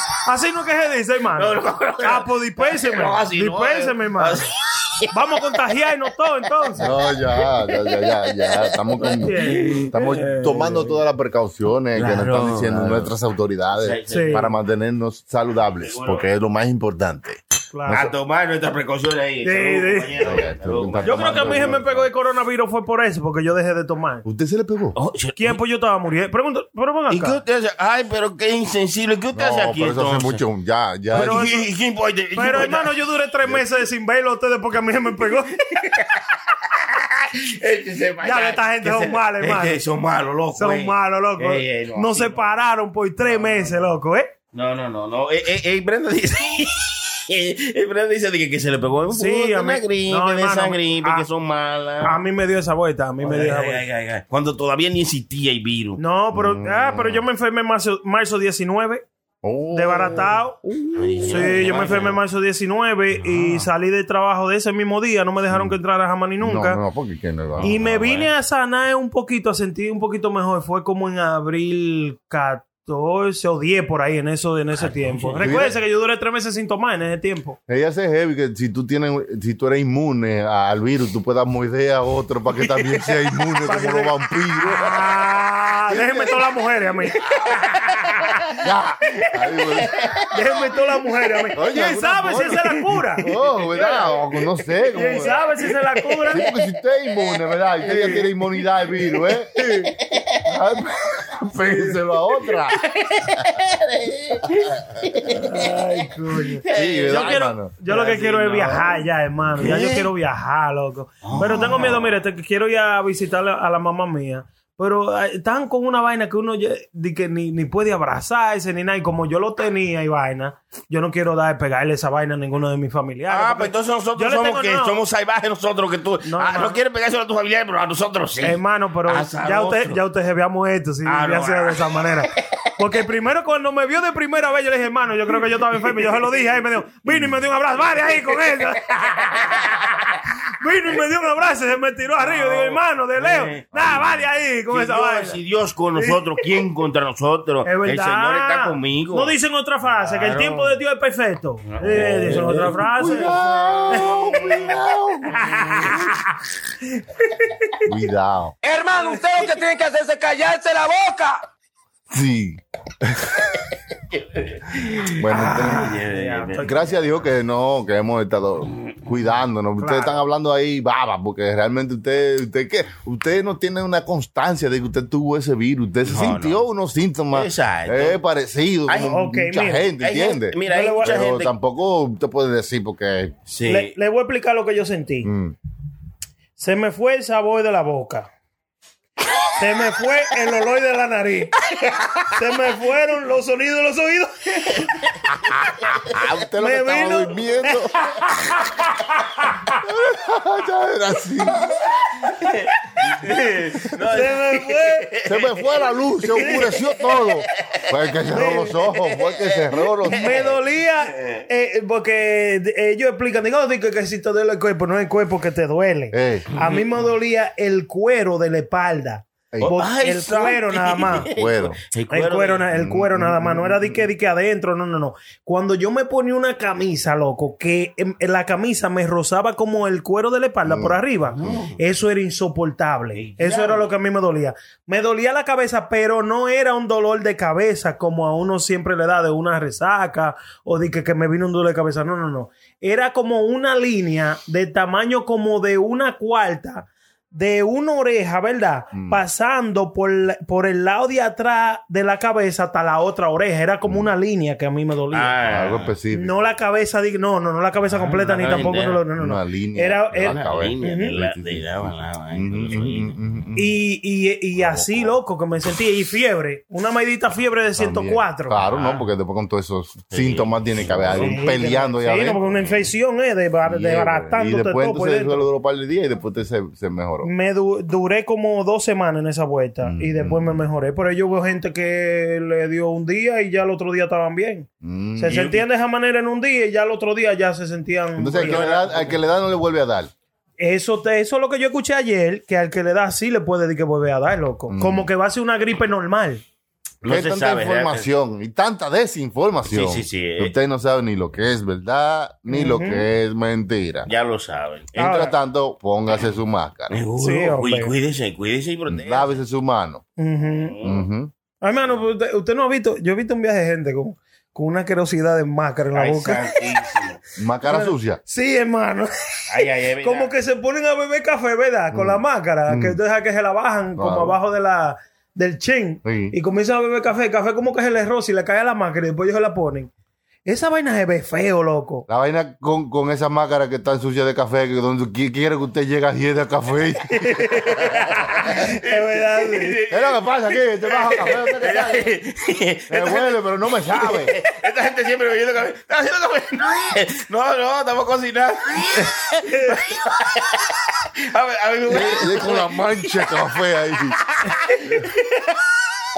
así no que se dice hermano No, no, no, no. ah pues dispénseme No, así no, dispénseme eh. hermano Así. vamos a contagiarnos todos entonces No, ya, ya, ya, ya, ya. Estamos, con- estamos tomando todas las precauciones que nos están diciendo nuestras autoridades Sí, sí. para mantenernos saludables, porque es lo más importante. Claro. A tomar nuestras precauciones ahí. Sí, Salud, sí. compañero. Salud, compañero. Yo creo que a mí se me pegó el coronavirus fue por eso, porque yo dejé de tomar. ¿Usted se le pegó? Oh, sí. ¿Quién? Pues yo estaba muriendo. Pregunta, pero ven ¿Y qué acá. usted hace? Ay, pero qué insensible. ¿Qué usted hace No, aquí pero eso hace entonces? mucho. Ya, ya. Pero- ¿Y- y- y qué importa? ¿Y qué Pero importa? hermano, yo duré tres meses sin verlo a ustedes porque a mí se me pegó. Échese pa' Ya, allá. esta gente Que son Este se- mala, hermano. Eh, Son malos, loco. eh. Son malos, loco. Ey, ey, no, Nos así no. separaron por tres meses, loco, ¿eh? No, no, no, no. Eh, eh, eh, Brenda dice. eh, Brenda dice de que, que se le pegó un Sí, poco a una mí- gripe, no, de esa hermano, gripe, a- que son malas. A mí me dio esa vuelta, a mí me Ay, dio esa ay, vuelta. ay, ay, ay. Cuando todavía ni existía el virus. No, pero, Mm. ah, pero yo me enfermé en marzo, marzo 19, Oh. desbaratado. Ay, Sí, ay, yo me ay, enfermé en ay. marzo 19 y salí del trabajo de ese mismo día. No me dejaron que entrara jamás ni nunca. Ah. Mm. No, no, porque ¿quién le va? Y me vine a sanar un poquito, a sentir un poquito mejor. Fue como en abril 14 o 10 por ahí, en eso, en ese tiempo. Recuérdense que yo duré tres meses sin tomar en ese tiempo. Ella hace heavy que si tú tienes, si tú eres inmune al virus, tú puedes dar moidea a otro para que también sea inmune como los vampiros. Ah, déjenme todas las mujeres a mí. Ya. Ahí, güey. Déjenme todas las mujeres a mí. Oye, ¿Quién alguna sabe si forma. esa es la cura? Oh, ¿verdad? O no sé. como- ¿Quién sabe si esa es la cura? Sí, porque si usted es inmune, ¿verdad? Y usted ya tiene inmunidad al virus, ¿eh? Ay, Pégueselo a otra. Ay, coño. Sí, Yo, ¿verdad, quiero- hermano? yo lo que quiero es viajar ya, hermano. Ya yo quiero viajar, loco. Pero tengo miedo, mire, te, quiero ir a visitar a la mamá mía. Pero eh, están con una vaina que uno ya- di que ni, ni puede abrazarse ni nada. Y como yo lo tenía y vaina, yo no quiero dar pegarle esa vaina a ninguno de mis familiares. Ah, pues porque- entonces Yo nosotros le somos tengo- que no. somos salvajes nosotros que tú. No, ah, no. no quieres pegárselo a tus familiares, pero a nosotros sí. Hermano, pero Ah, ya sabroso. usted, ya usted se vea muerto si Ah, hubiera no, sido ah. de esa manera. Porque primero, cuando me vio de primera vez, yo le dije, hermano, yo creo que yo estaba enfermo. Y Yo se lo dije, ahí me dio, vino y me dio un abrazo, vale ahí con eso. vino y me dio un abrazo, se me tiró arriba. Digo, hermano, de lejos, Eh. nada, vale ahí con Si esa Dios- vaina. si Dios con nosotros, ¿quién contra nosotros? Es verdad. El Señor está conmigo. No dicen otra frase, que el Claro. tiempo de Dios es perfecto. Eh, dicen otra frase. Cuidado, cuidado. Cuidado. Hermano, usted lo que tiene que hacer es callarse la boca. Sí. bueno, Eh, eh, eh, entonces, gracias a Dios que no, que hemos estado cuidándonos. Ustedes están hablando ahí baba, porque realmente usted, usted qué, usted no tiene una constancia de que usted tuvo ese virus. Usted se No, sintió unos síntomas Exacto. eh, parecidos Ay, como ok, mucha mira, gente, hay gente- ¿entiende? mira, hay Pero mucha gente- tampoco usted puede decir porque sí. Le, le voy a explicar lo que yo sentí. mm, Se me fue el sabor de la boca. Se me fue el olor de la nariz. Se me fueron los sonidos de los oídos. Ah, usted lo Me que estaba vino- durmiendo. ya era así. No, Se me fue la luz, se oscureció todo. Fue el que cerró los ojos, fue el que cerró los ojos. Me dolía eh, porque de- ellos explican, digo, digo que si te duele el cuerpo, no es el cuerpo que te duele. Eh. A mí me dolía el cuero de la espalda. Ey. Por- Ay, el cuero Santi. nada más. Puedo. el El cuero, na- el cuero nada más, no era de que, de que adentro, no, no, no. Cuando yo me ponía una camisa, loco, que em, la camisa me rozaba como el cuero de la espalda por arriba, eso era insoportable. Eso era lo que a mí me dolía. Me dolía la cabeza, pero no era un dolor de cabeza como a uno siempre le da de una resaca o de que, que me vino un dolor de cabeza. No, no, no. Era como una línea de tamaño como de una cuarta de una oreja, ¿verdad? Mm. Pasando por, la- por el lado de atrás de la cabeza hasta la otra oreja. Era Mm. como una línea que a mí me dolía. Ah, Algo específico. no la cabeza, dig- no, no, no la Ah, cabeza completa, ni no, tampoco. idea. No, no, no. Una línea. Era, de la era- cabeza. línea de la- de la- Mm, mm, mm, mm. y, y, y así, loco, que me sentía. Y fiebre, una medita fiebre de También. 104. Claro, Ah. no, porque después con todos esos síntomas tiene que haber alguien Sí, peleando sí, ahí no, adentro. porque una infección, ¿eh? De, bar- Mierda. Y desbaratándote después todo por entonces eso dentro. Mm. lo duró un par de días y después usted se, se mejoró. Me du- duré como dos semanas en esa vuelta y Mm-hmm. después me mejoré. Pero yo veo gente que le dio un día y ya el otro día estaban bien. Mm. Se sentían de esa manera en un día y ya el otro día ya se sentían. Entonces al que, bien. le da, al que le da no le vuelve a dar. eso, te- eso es lo que yo escuché ayer: que al que le da sí le puede decir que vuelve a dar, loco. Mm-hmm. Como que va a ser una gripe normal. No Hay se tanta sabe, información y tanta desinformación. Sí, sí, sí, que eh. Usted no sabe ni lo que es verdad ni lo que es mentira. Ya lo saben. Mientras Ahora- tanto, póngase su máscara. Sí, Seguro. hombre. Cuí- Cuídense, cuídense y protejan. Lávese su mano. Ujú. Oh. Ujú. Hermano, pero pues, usted, usted no ha visto. Yo he visto un viaje de gente con, con una asquerosidad de máscara en la Ay, boca. santísimo. Máscara sucia. Sí, hermano. Ay, ay, ay, Como mira. que se ponen a beber café, ¿verdad? Con la máscara, que entonces a que se la bajan como Mm. Claro. abajo de la del chin Sí. y comienzan a beber café. El café como que se les roza y le cae a la máscara y después ellos se la ponen. Esa vaina se ve feo, loco. La vaina con, con esa máscara que está sucia de café, que donde qui- quiere que usted llegue a 10 de café. Es verdad. sí. ¿Qué es lo que pasa aquí? Te bajo café, ¿usted qué sabe? Me huele, pero no me sabe. Esta gente siempre bebiendo café. ¿Estás haciendo café? No, no, estamos cocinando. a ver, a ver, Y es con la mancha de café ahí.